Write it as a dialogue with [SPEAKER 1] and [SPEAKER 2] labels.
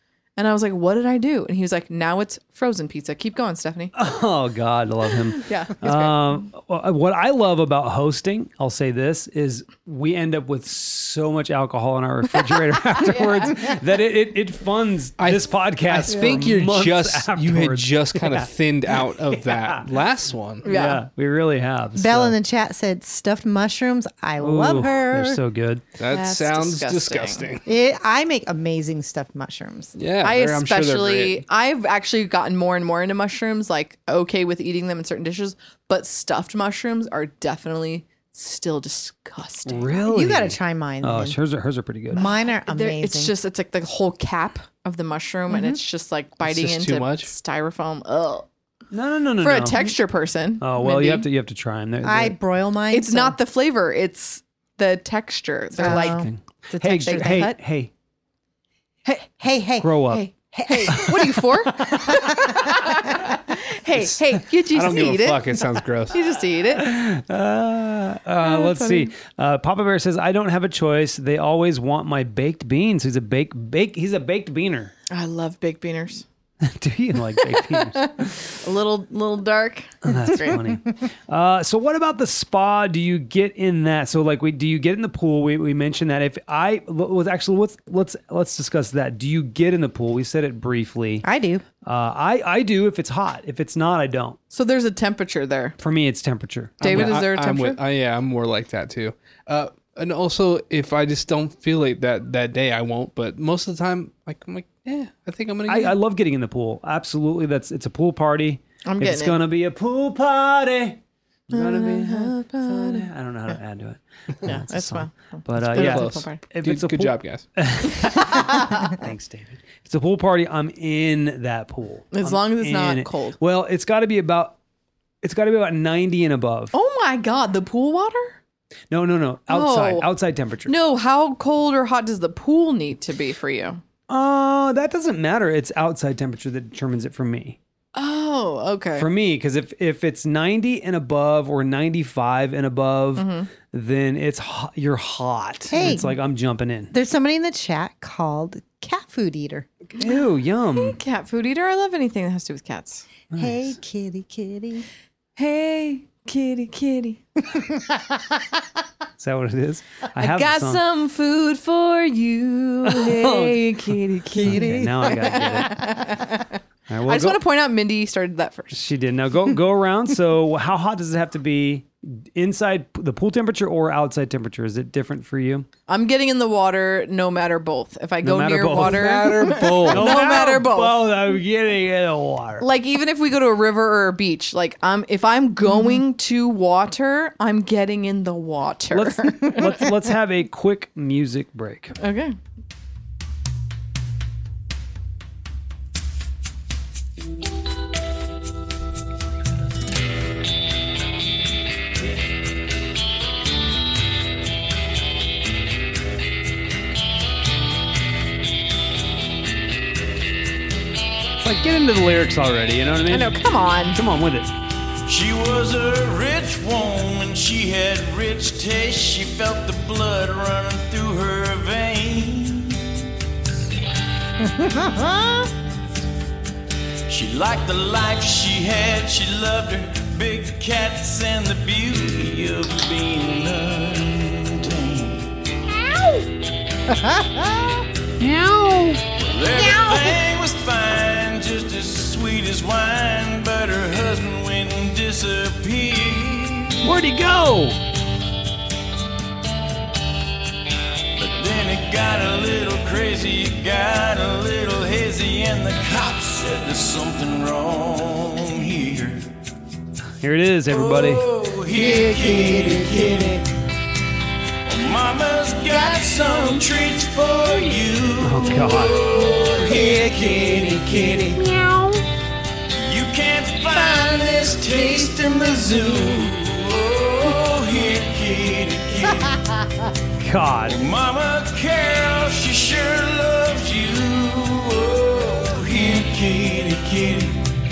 [SPEAKER 1] And I was like, what did I do? And he was like, now it's frozen pizza. Keep going, Stephanie.
[SPEAKER 2] oh God, I love him.
[SPEAKER 1] yeah,
[SPEAKER 3] Uh,
[SPEAKER 1] he's great.
[SPEAKER 2] Um, well, what I love about hosting, I'll say this, is we end up with so much alcohol in our refrigerator afterwards that it, it, it funds
[SPEAKER 3] I-
[SPEAKER 2] this podcast.
[SPEAKER 3] I think
[SPEAKER 2] for
[SPEAKER 3] you're
[SPEAKER 2] months
[SPEAKER 3] just you had
[SPEAKER 2] afterwards.
[SPEAKER 3] just kind of thinned out of that last one.
[SPEAKER 2] yeah.
[SPEAKER 1] yeah.
[SPEAKER 2] we really have.
[SPEAKER 4] Belle
[SPEAKER 2] so-
[SPEAKER 4] in the chat said stuffed mushrooms. I
[SPEAKER 2] Ooh,
[SPEAKER 4] love her.
[SPEAKER 2] They're so good.
[SPEAKER 3] That
[SPEAKER 1] That's
[SPEAKER 3] sounds
[SPEAKER 1] disgusting.
[SPEAKER 3] disgusting.
[SPEAKER 4] It- I make amazing stuffed mushrooms.
[SPEAKER 3] Yeah,
[SPEAKER 1] I
[SPEAKER 3] they're- I'm sure they're
[SPEAKER 1] especially,
[SPEAKER 3] great.
[SPEAKER 1] I've actually gotten more and more into mushrooms, like okay with eating them in certain dishes, but stuffed mushrooms are definitely still disgusting.
[SPEAKER 2] Really?
[SPEAKER 4] You got to try mine.
[SPEAKER 2] Oh,
[SPEAKER 4] then.
[SPEAKER 2] hers are hers are pretty good.
[SPEAKER 4] Mine are
[SPEAKER 3] Mm.
[SPEAKER 1] They're-
[SPEAKER 4] amazing.
[SPEAKER 1] It's just, it's like the whole cap of the mushroom and it's just like biting
[SPEAKER 3] just too
[SPEAKER 1] into
[SPEAKER 3] much?
[SPEAKER 1] styrofoam. Ugh.
[SPEAKER 2] no, no, no, no.
[SPEAKER 1] For a
[SPEAKER 2] no.
[SPEAKER 1] texture person.
[SPEAKER 2] Oh well, you
[SPEAKER 1] maybe.
[SPEAKER 2] have to you have to try them. They're,
[SPEAKER 4] I
[SPEAKER 2] they're-
[SPEAKER 4] broil mine.
[SPEAKER 1] It's
[SPEAKER 4] so-
[SPEAKER 1] not the flavor, it's the texture. They're
[SPEAKER 4] Oh.
[SPEAKER 1] like,
[SPEAKER 4] the
[SPEAKER 2] hey,
[SPEAKER 4] texture.
[SPEAKER 2] hey,
[SPEAKER 1] cut.
[SPEAKER 2] hey,
[SPEAKER 4] hey, hey, hey,
[SPEAKER 2] grow up.
[SPEAKER 4] Hey, hey,
[SPEAKER 1] hey, what are you for? hey, hey, you
[SPEAKER 3] I
[SPEAKER 1] just
[SPEAKER 3] don't give
[SPEAKER 1] eat
[SPEAKER 3] a
[SPEAKER 1] it.
[SPEAKER 3] fuck. It sounds gross.
[SPEAKER 1] You just eat it.
[SPEAKER 2] Uh,
[SPEAKER 4] Oh,
[SPEAKER 2] uh, let's see. Uh, Papa Bear says, "I don't have a choice. They always want my baked beans. He's a baked bake. He's a baked beaner.
[SPEAKER 1] I love big beaners.
[SPEAKER 2] Do you like baked beans?
[SPEAKER 1] A little, little dark.
[SPEAKER 2] That's funny. Uh, so, what about the spa? Do you get in that? So, like, we do you get in the pool? We, we mentioned that. If I was actually, let's let's let's discuss that. Do you get in the pool? We said it briefly.
[SPEAKER 4] I do.
[SPEAKER 2] Uh, I I do if it's hot. If it's not, I don't.
[SPEAKER 1] So there's a temperature there.
[SPEAKER 2] For me, it's temperature.
[SPEAKER 1] David,
[SPEAKER 3] I-
[SPEAKER 1] is there a
[SPEAKER 3] I'm
[SPEAKER 1] temperature?
[SPEAKER 3] with, I, yeah, I'm more like that too. Uh, and also, if I just don't feel like that that day, I won't. But most of the time, like I'm like, yeah, I think I'm gonna.
[SPEAKER 2] I,
[SPEAKER 3] Get
[SPEAKER 2] I love getting in the pool. Absolutely, that's it's a pool party.
[SPEAKER 1] I'm
[SPEAKER 2] If
[SPEAKER 1] getting
[SPEAKER 2] it's
[SPEAKER 1] it.
[SPEAKER 2] gonna be a pool party. It's gonna be
[SPEAKER 1] Uh-huh,
[SPEAKER 2] a party. I don't know how to add to it. Yeah, it's a
[SPEAKER 1] that's
[SPEAKER 2] song. But uh,
[SPEAKER 3] pretty
[SPEAKER 2] yeah,
[SPEAKER 3] close.
[SPEAKER 2] if
[SPEAKER 3] good,
[SPEAKER 2] it's a
[SPEAKER 3] good
[SPEAKER 2] pool,
[SPEAKER 3] job, guys.
[SPEAKER 2] Thanks, David. If it's a pool party. I'm in that pool.
[SPEAKER 1] As
[SPEAKER 2] I'm
[SPEAKER 1] long as it's not
[SPEAKER 2] in it.
[SPEAKER 1] cold.
[SPEAKER 2] Well, it's got to be about. It's got to be about 90 and above.
[SPEAKER 1] oh my god, the pool water?
[SPEAKER 2] No, no, no. Outside,
[SPEAKER 1] Oh.
[SPEAKER 2] outside temperature.
[SPEAKER 1] No, how cold or hot does the pool need to be for you?
[SPEAKER 2] Uh, that doesn't matter. It's outside temperature that determines it for me.
[SPEAKER 1] Oh, okay.
[SPEAKER 2] for me because if if it's 90 and above or 95 and above
[SPEAKER 1] Mm-hmm.
[SPEAKER 2] then it's hot, you're hot
[SPEAKER 4] Hey.
[SPEAKER 2] it's like i'm jumping in
[SPEAKER 4] There's somebody in the chat called cat food eater.
[SPEAKER 2] ew yum
[SPEAKER 1] cat food eater. I love anything that has to do with cats.
[SPEAKER 4] Hey, kitty, kitty.
[SPEAKER 1] Hey, kitty, kitty.
[SPEAKER 2] is that what it is i
[SPEAKER 1] I
[SPEAKER 2] have the
[SPEAKER 1] got
[SPEAKER 2] song.
[SPEAKER 1] some food for you. Hey, kitty, kitty.
[SPEAKER 2] Okay, now i gotta get it All right, well,
[SPEAKER 1] I just
[SPEAKER 2] go-
[SPEAKER 1] want to point out Mindy started that first.
[SPEAKER 2] she did now go go around so how hot does it have to be inside p- the pool temperature or outside temperature is it different for you
[SPEAKER 1] I'm getting in the water no matter both. If I
[SPEAKER 2] No
[SPEAKER 1] go
[SPEAKER 2] matter
[SPEAKER 1] near
[SPEAKER 2] both.
[SPEAKER 1] water,
[SPEAKER 3] bowl.
[SPEAKER 1] No matter both.
[SPEAKER 2] i'm getting in the water
[SPEAKER 1] like even if we go to a river or a beach, like I'm if
[SPEAKER 2] Mm-hmm.
[SPEAKER 1] I'm going to water, I'm getting in the water.
[SPEAKER 2] let's, let's let's have a quick music break
[SPEAKER 1] okay.
[SPEAKER 2] It's like get into the lyrics already you know what i mean
[SPEAKER 1] I know. Come on.
[SPEAKER 2] come on with it
[SPEAKER 5] She was a rich woman, she had rich taste. She felt the blood running through her veins. she liked the life she had, she loved her big cats and the beauty of being untamed. Ow! Ow! Everything was fine his wine, but her husband went and disappeared.
[SPEAKER 2] Where'd he go?
[SPEAKER 5] But then it got a little crazy, it got a little hazy, and the cops said there's something wrong here.
[SPEAKER 2] Here it is, everybody.
[SPEAKER 5] Oh, here, kitty, kitty. Mama's got some treats for you.
[SPEAKER 2] Oh God.
[SPEAKER 5] Oh, here, kitty, kitty. You can't find this taste in the zoo. Oh, here, kitty, kitty.
[SPEAKER 2] God.
[SPEAKER 5] Mama Carol, she sure loves you. Oh, here, kitty, kitty.